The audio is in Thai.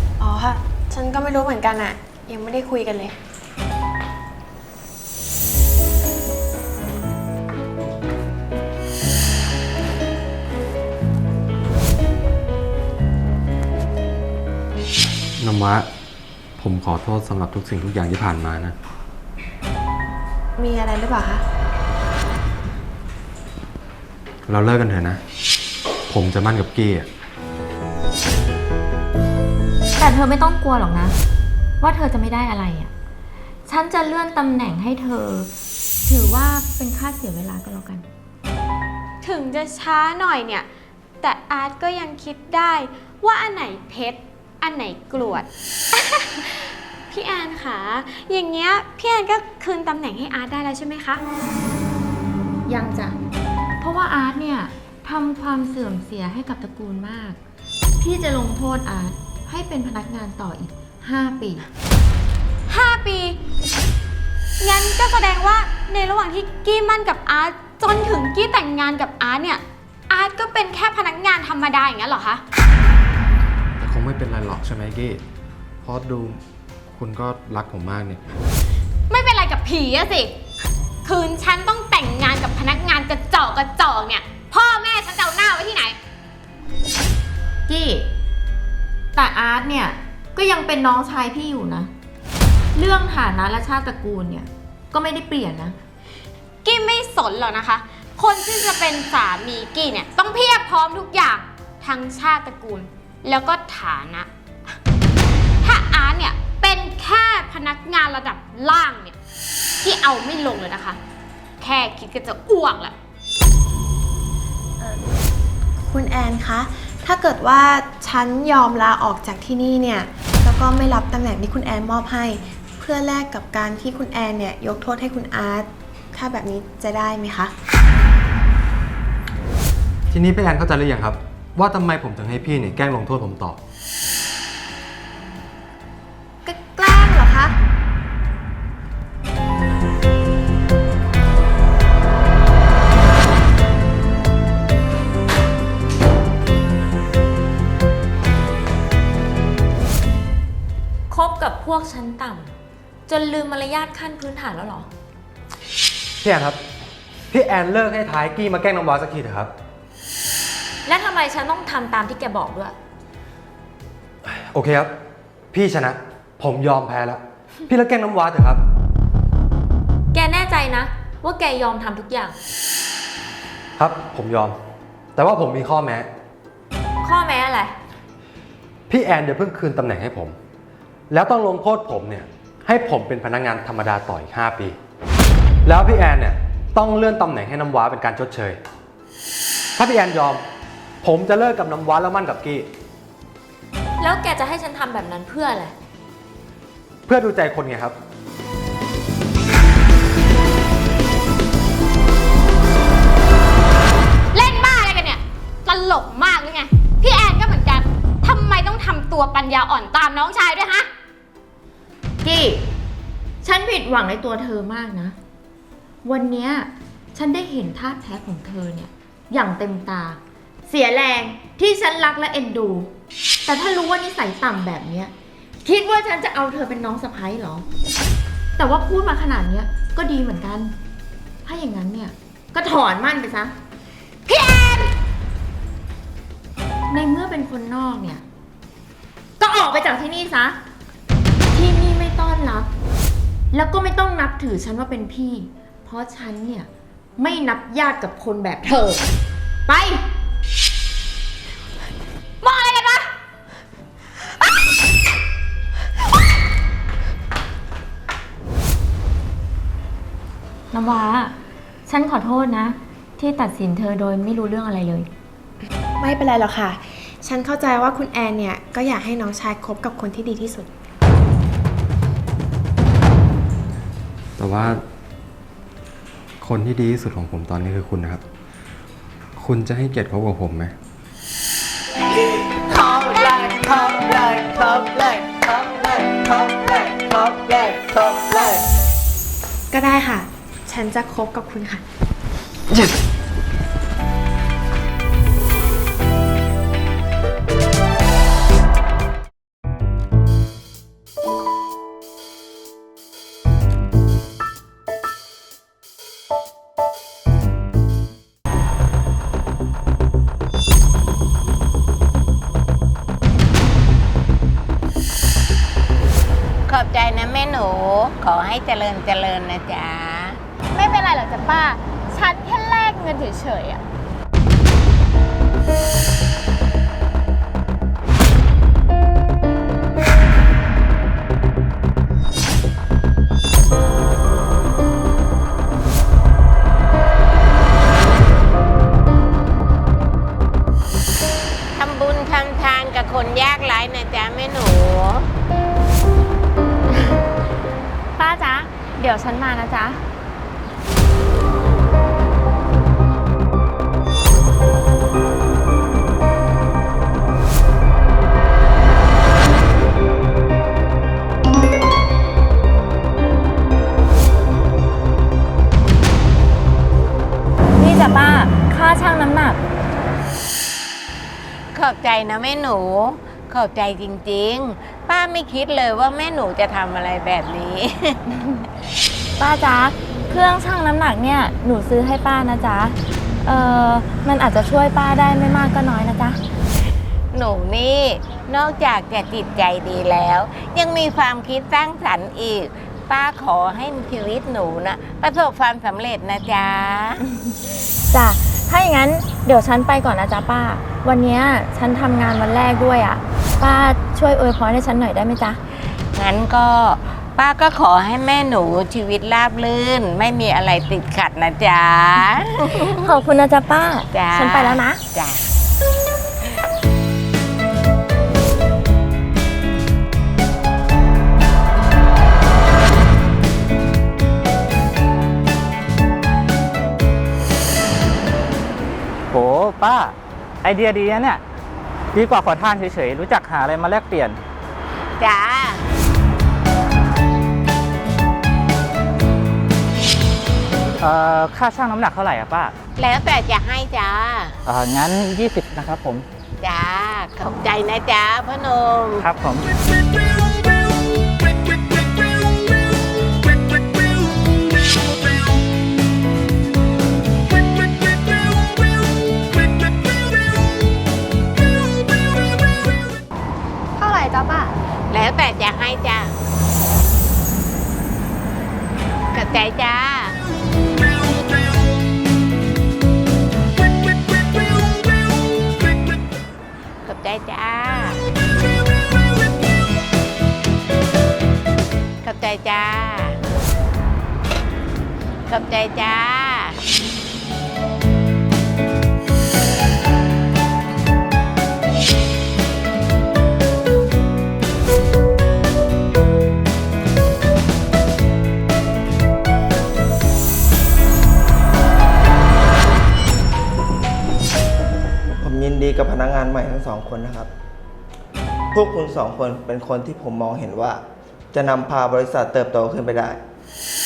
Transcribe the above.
อ๋อค่ะ ฉันก็ไม่รู้เหมือนกันอะยังไม่ได้คุยกันเลย น้ำวะผมขอโทษสำหรับทุกสิ่งทุกอย่างที่ผ่านมานะ มีอะไรหรือเปล่าคะ เราเลิกกันเถอะนะ ผมจะมั่นกับกี้อะแต่เธอไม่ต้องกลัวหรอกนะ ว่าเธอจะไม่ได้อะไรอะ่ะ ฉันจะเลื่อนตำแหน่งให้เธอ ถือว่าเป็นค่าเสียเวลาก็แล้วกัน ถึงจะช้าหน่อยเนี่ย แต่อาร์ตก็ยังคิดได้ว่าอันไหนเพชร อันไหนกรวด พี่แอนคะอย่างเงี้ยพี่แอนก็คืนตำแหน่งให้อาร์ตได้แล้วใช่ไหมคะ ยังจ้ะเพราะ ว่าอาร์ตเนี่ยทำความเสื่อมเสียให้กับตระกูลมาก พี่จะลงโทษอาร์ตให้เป็นพนักงานต่ออีก 5 ปี 5 ปี งั้นก็แสดงว่าในระหว่างที่กี้มั่นกับอาร์ตจนถึงกี้แต่งงานกับอาร์ตเนี่ย อาร์ตก็เป็นแค่พนักงานธรรมดาอย่างนั้นเหรอคะ แต่คงไม่เป็นไรหรอกใช่ไหมกี้เพราะดูคุณก็รักผมมากเนี่ย ไม่เป็นไรกับผีอะสิ คืนฉันต้อง แต่งงานกับพนักงานกระจอกกระจอกเนี่ย พ่อแม่ฉันจะเอาหน้าไว้ที่ไหนกกี้แต่อาร์ตเนี่ย ก็ยังเป็นน้องชายพี่อยู่นะ เรื่องฐานะและชาติตระกูลเนี่ย ก็ไม่ได้เปลี่ยนนะ กี้ไม่สนหรอกนะคะ คนที่จะเป็นสามีกี้เนี่ย ต้องเพียบพร้อมทุกอย่างทั้งชาติตระกูล แล้วก็ฐานะ ถ้าอาร์ตเนี่ย เป็นแค่พนักงานระดับล่างเนี่ย ที่เอาไม่ลงเลยนะคะ แค่คิดก็จะอ้วกแล้วคุณแอนคะ ถ้าเกิดว่าฉันยอมลาออกจากที่นี่เนี่ย แล้วก็ไม่รับตำแหน่งที่คุณแอนมอบให้ เพื่อแลกกับการที่คุณแอนเนี่ยยกโทษให้คุณอาร์ต ถ้าแบบนี้จะได้ไหมคะ ทีนี้พี่แอนเข้าใจหรือยังครับ ว่าทำไมผมถึงให้พี่เนี่ยแกล้งลงโทษผมต่อ จนลืมมารยาทขั้นพื้นฐานแล้วเหรอ พี่แอนครับ พี่แอนเลิกให้ท้ายกี้มาแกล้งน้องวาสักทีเถอะครับ และทำไมฉันต้องทำตามที่แกบอกด้วย โอเคครับ พี่ชนะ ผมยอมแพ้แล้ว พี่เลิกแกล้งน้ำว้าเถอะครับ แกแน่ใจนะ ว่าแกยอมทำทุกอย่าง ครับ ผมยอม แต่ว่าผมมีข้อแม้ ข้อแม้อะไร พี่แอนเดี๋ยวเพิ่งคืนตำแหน่งให้ผม แล้วต้องลงโทษผมเนี่ย ให้ผมเป็นพนักงานธรรมดาต่ออีก5ปี แล้วพี่แอนเนี่ยต้องเลื่อนตำแหน่งให้น้ำว้าเป็นการชดเชย ถ้าพี่แอนยอม ผมจะเลิกกับน้ำว้าแล้วมั่นกับกี้ แล้วแกจะให้ฉันทำแบบนั้นเพื่ออะไร เพื่อดูใจคนไงครับ เล่นบ้าอะไรกันเนี่ยตลกมากหรือไง พี่แอนก็เหมือนกันทำไมต้องทำตัวปัญญาอ่อนตามน้องชายด้วยฮะ กี้ฉันผิดหวังในตัวเธอมากนะ วันเนี้ยฉันได้เห็นท่าแท้ของเธอเนี่ย อย่างเต็มตา เสียแรงที่ฉันรักและเอ็นดู แต่ถ้ารู้ว่านิสัยต่ำแบบเนี้ยคิดว่าฉันจะเอาเธอเป็นน้องสะพ้ยเหรอ แต่ว่าพูดมาขนาดเนี้ยก็ดีเหมือนกัน ถ้าอย่างนั้นเนี่ย ก็ถอนมั่นไปซะพี่แอนในเมื่อเป็นคนนอกเนี่ย ก็ออกไปจากที่นี่ซะ ต้อนรับ แล้วก็ไม่ต้องนับถือฉันว่าเป็นพี่ เพราะฉันเนี่ย ไม่นับญาติกับคนแบบเธอ ไปมองอะไรกันวะน้ำว้า ฉันขอโทษนะ ที่ตัดสินเธอโดยไม่รู้เรื่องอะไรเลย ไม่เป็นไรหรอกค่ะ ฉันเข้าใจว่าคุณแอนเนี่ย ก็อยากให้น้องชายคบกับคนที่ดีที่สุด แต่ว่า คนที่ดีที่สุดของผมตอนนี้คือคุณนะครับ คุณจะให้เกียรติเขากับผมไหม ท็อปเลยท็อปเลยท็อปเลยท็อปเลยท็อปเลยท็อปเลยท็อปเลย ก็ได้ค่ะ ฉันจะคบกับคุณค่ะ yes เจริญเจริญนะจ๊ะ แม่หนูขอบใจจริงๆ ป้าไม่คิดเลยว่าแม่หนูจะทำอะไรแบบนี้ ป้าจ๊ะเครื่องช่างน้ำหนักเนี่ยหนูซื้อให้ป้านะจ๊ะเออมันอาจจะช่วยป้าได้ไม่มากก็น้อยนะจ๊ะหนูนี่นอกจากจะจิตใจดีแล้ว ยังมีความคิดสร้างสรรค์อีก ป้าขอให้ชีวิตหนูนะ ประสบความสำเร็จนะจ๊ะ จ้ะถ้าอย่างนั้นเดี๋ยวฉันไปก่อนนะจ๊ะป้า วันเนี้ยฉันทำงานวันแรกด้วยอะ ป้าช่วยอวยพรให้ฉันหน่อยได้ไหมจ๊ะ งั้นก็ป้าก็ขอให้แม่หนูชีวิตราบรื่น ไม่มีอะไรติดขัดนะจ๊ะ ขอบคุณนะจ๊ะป้า จ้าฉันไปแล้วนะ จ้ะโหป้า ไอเดียดีนะเนี่ย ดีกว่าขอทานเฉยๆ รู้จักหาอะไรมาแลกเปลี่ยน จ้า เอ่อ ค่าช่างน้ำหนักเท่าไหร่อะป้าแล้วแต่จะให้จ้า เอ่อ งั้น 20 นะครับผม จ้า ขอบใจนะจ้าพ่อหนม ครับผม เท่าไหร่จ๊ะแล้วแต่จะให้จ้าขอบใจจ้าขอบใจจ้าขอบใจจ้าขอบใจจ้า สองคนเป็นคนที่ผมมองเห็นว่า จะนำพาบริษัทเติบโตขึ้นไปได้